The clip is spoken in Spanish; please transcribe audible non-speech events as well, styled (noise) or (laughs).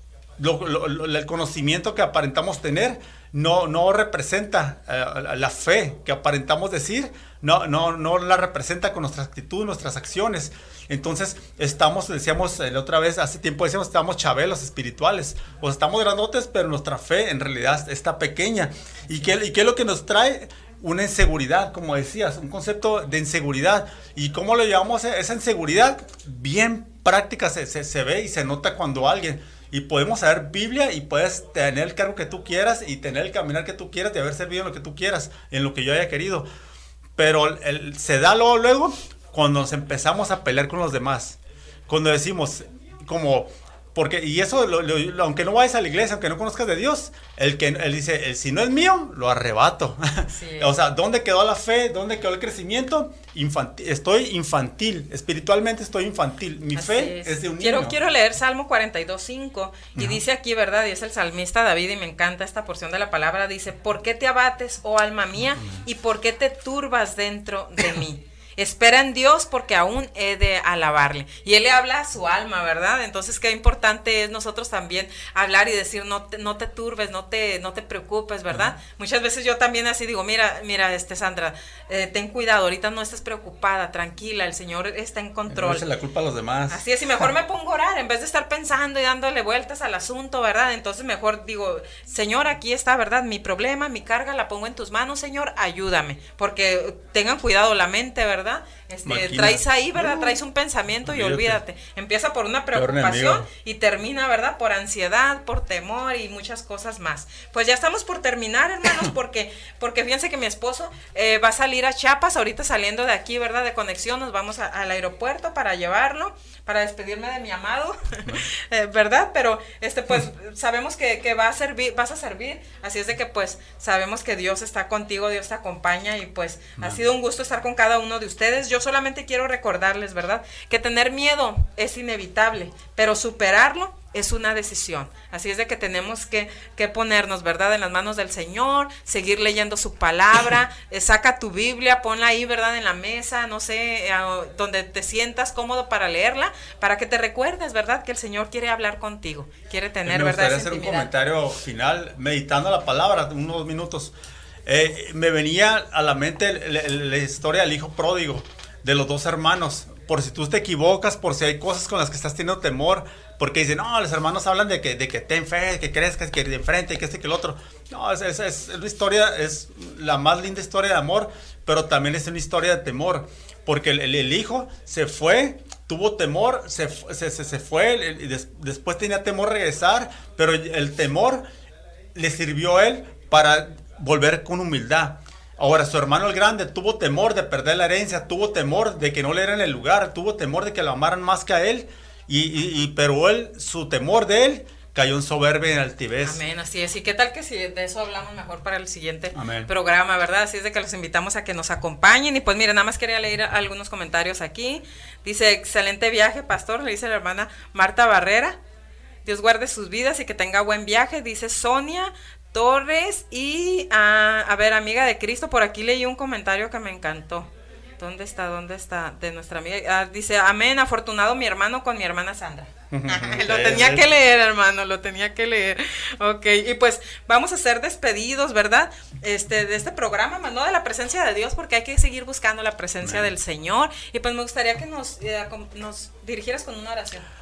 el conocimiento que aparentamos tener, no, no representa eh, la fe que aparentamos decir, no, no, no la representa con nuestra actitud, nuestras acciones. Entonces, estamos, decíamos la otra vez, hace tiempo decíamos, estamos chabelos espirituales, o estamos grandotes, pero nuestra fe en realidad está pequeña. ¿Y qué, y qué es lo que nos trae? Una inseguridad, como decías, un concepto de inseguridad. ¿Y cómo lo llevamos esa inseguridad? Bien práctica se, se, se ve y se nota cuando alguien y podemos saber Biblia y puedes tener el cargo que tú quieras y tener el caminar que tú quieras y haber servido en lo que tú quieras, en lo que yo haya querido. Pero el, se da luego, luego cuando nos empezamos a pelear con los demás. Cuando decimos, como, porque, y eso, aunque no vayas a la iglesia, aunque no conozcas de Dios, el que él dice, el, si no es mío, lo arrebato. (laughs) o sea, ¿dónde quedó la fe? ¿Dónde quedó el crecimiento? Infantil, estoy infantil, espiritualmente estoy infantil. Mi fe es. de un quiero, niño. Quiero leer Salmo 42.5 y dice aquí, ¿verdad? Y es el salmista David y me encanta esta porción de la palabra. Dice, ¿por qué te abates, oh alma mía? ¿Y por qué te turbas dentro de mí? Espera en Dios porque aún he de alabarle. Y él le habla a su alma, ¿verdad? Entonces qué importante es nosotros también hablar y decir, no te, no te turbes, no te, no te preocupes, ¿verdad? Muchas veces yo también así digo, mira, mira, este Sandra, eh, ten cuidado, ahorita no estés preocupada, tranquila, el Señor está en control. No la culpa a los demás. Así es, y mejor me pongo a orar en vez de estar pensando y dándole vueltas al asunto, ¿verdad? Entonces mejor digo, Señor, aquí está, ¿verdad? Mi problema, mi carga, la pongo en tus manos, Señor, ayúdame, porque tengan cuidado la mente, ¿verdad? ¿verdad? Este, traes ahí, ¿verdad? Traes un pensamiento y olvídate. Empieza por una preocupación y termina, ¿verdad? Por ansiedad, por temor y muchas cosas más. Pues ya estamos por terminar, hermanos, (coughs) porque, porque fíjense que mi esposo eh, va a salir a Chiapas, ahorita saliendo de aquí, ¿verdad? De conexión, nos vamos al aeropuerto para llevarlo para despedirme de mi amado, (laughs) eh, ¿verdad? Pero este pues (laughs) sabemos que, que, va a servir, vas a servir, así es de que pues sabemos que Dios está contigo, Dios te acompaña y pues ha sido un gusto estar con cada uno de ustedes. Yo solamente quiero recordarles, ¿verdad? Que tener miedo es inevitable, pero superarlo es una decisión. Así es de que tenemos que, que, ponernos, ¿verdad?, en las manos del Señor, seguir leyendo su palabra, (laughs) eh, saca tu Biblia, ponla ahí, ¿verdad?, en la mesa, no sé, donde te sientas cómodo para leerla, para que te recuerdes, ¿verdad?, que el Señor quiere hablar contigo, quiere tener, me ¿verdad? Me hacer un comentario final, meditando la palabra, unos minutos. Eh, me venía a la mente la historia del hijo pródigo, de los dos hermanos. Por si tú te equivocas, por si hay cosas con las que estás teniendo temor, porque dicen, no, los hermanos hablan de que, de que ten fe, que crezcas, que de enfrente, que este, que el otro. No, es, es, es, una historia, es la más linda historia de amor, pero también es una historia de temor. Porque el, el, hijo se fue, tuvo temor, se, se, se fue, y después tenía temor regresar, pero el temor le sirvió a él para volver con humildad. Ahora, su hermano el grande tuvo temor de perder la herencia, tuvo temor de que no le dieran el lugar, tuvo temor de que lo amaran más que a él y, y, pero él, su temor de él cayó en soberbia y en altivez. Amén, así es. ¿Y qué tal que si de eso hablamos mejor para el siguiente programa, verdad? Así es de que los invitamos a que nos acompañen. Y pues mire, nada más quería leer algunos comentarios aquí. Dice, excelente viaje, pastor, le dice la hermana Marta Barrera. Dios guarde sus vidas y que tenga buen viaje, dice Sonia Torres. Y, ah, a ver, amiga de Cristo, por aquí leí un comentario que me encantó. ¿Dónde está? ¿Dónde está? De nuestra amiga. Ah, dice, amén, afortunado mi hermano con mi hermana Sandra. (laughs) lo tenía que leer, hermano, lo tenía que leer. Ok, y pues vamos a ser despedidos, ¿verdad? Este, de este programa, más no de la presencia de Dios, porque hay que seguir buscando la presencia del Señor. Y pues me gustaría que nos, eh, nos dirigieras con una oración.